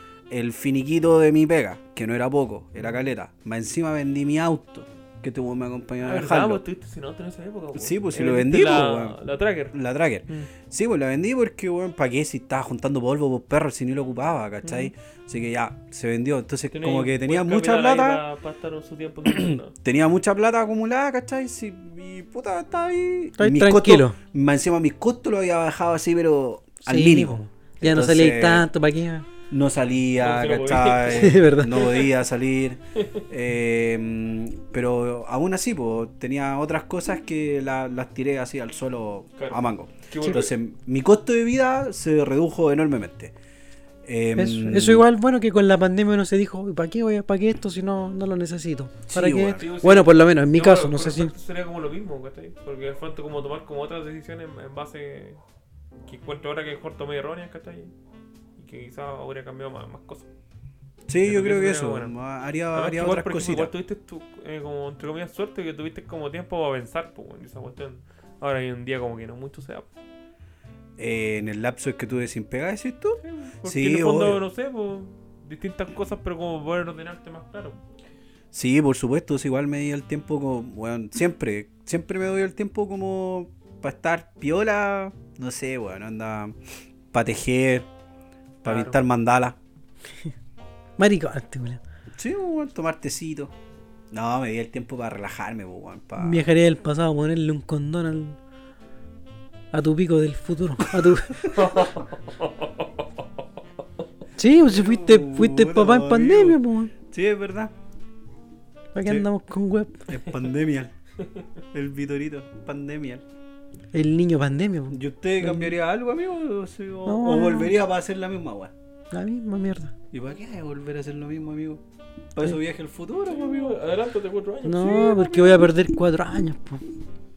El finiquito de mi pega, que no era poco, era caleta. Más encima vendí mi auto, que tuvo me acompañó a Ah, ¿verdad? Vos dejarlo. estuviste sin auto en esa época, po. Sí, pues, si Eh, lo vendí, viste po, la, weón. la tracker. La tracker. Mm. Sí, pues la vendí porque, weón, ¿para qué si estaba juntando polvo por perros si ni lo ocupaba, ¿cachai? Así que ya, se vendió. Entonces, Mm. Tenía como ahí que tenía buen mucha capital ahí plata. Para, para estar en su tiempo en el mundo. tenía mucha plata acumulada, ¿cachai? Sí, y puta, estaba ahí. Está ahí Mis tranquilo. costos- más encima mis costos lo había bajado así, pero al Sí, mínimo. po. Ya no Entonces, salí tanto, ¿para qué? weón? No salía, Entonces no ¿cachai? podía. Sí, verdad. No podía salir. Eh, pero aún así, po, tenía otras cosas que la- las tiré así al suelo Claro. a mango. Qué bueno. pues. Entonces, mi costo de vida se redujo enormemente. Eh, Eso, eso igual, bueno, que con la pandemia uno se dijo, ¿para qué, weón? ¿Para qué esto si no, no lo necesito? Sí, ¿Para qué? weón. Sí, sí. Bueno, por lo menos, en mi No, caso, pero- no pero sé si... esto Sería como lo mismo, ¿cachai? Porque es falta como tomar como otras decisiones en- en base que encuentro ahora que mejor tomé erróneas, ¿cachai? Y que quizás habría cambiado más, más cosas. Sí, yo Pero creo que que eso. bueno. Haría, Además, que Ah, haría igual, otras por ejemplo, cositas. igual tuviste tu, eh, como, entre comillas, suerte que tuviste como tiempo para pensar, pues, en esa cuestión. Ahora hay un día como que no mucho se da. pues. Eh, en el lapso que tuve sin pegar, decís tú. Porque Sí, en el fondo, obvio. no sé, pues, distintas cosas, pero como poder ordenarte más claro. Sí, por supuesto, sí, igual me di el tiempo como, bueno, siempre, siempre me doy el tiempo como para estar piola, no sé, bueno, anda, para tejer, para Claro. pintar mandala. Maricón, este weón. Sí, bueno, tomar tecito. No, me di el tiempo para relajarme, pues, bueno, para... Viajaría del pasado a ponerle un condón al... A tu pico del futuro. A tu... sí, pues si fuiste, fuiste Puta, papá en amigo. pandemia, pues. Sí, es verdad, ¿Para qué Sí. andamos con web? es pandemial. el Vitorito, pandemial. El niño pandemia, pues. ¿Y usted cambiaría algo, amigo? O, sea, o- No, o no, volvería para hacer la misma, weón. La misma mierda. ¿Y para qué volver a hacer lo mismo, amigo? ¿Para eso viaje al futuro, pues, amigo? Adelántate cuatro años. No, porque voy a perder cuatro años, pues.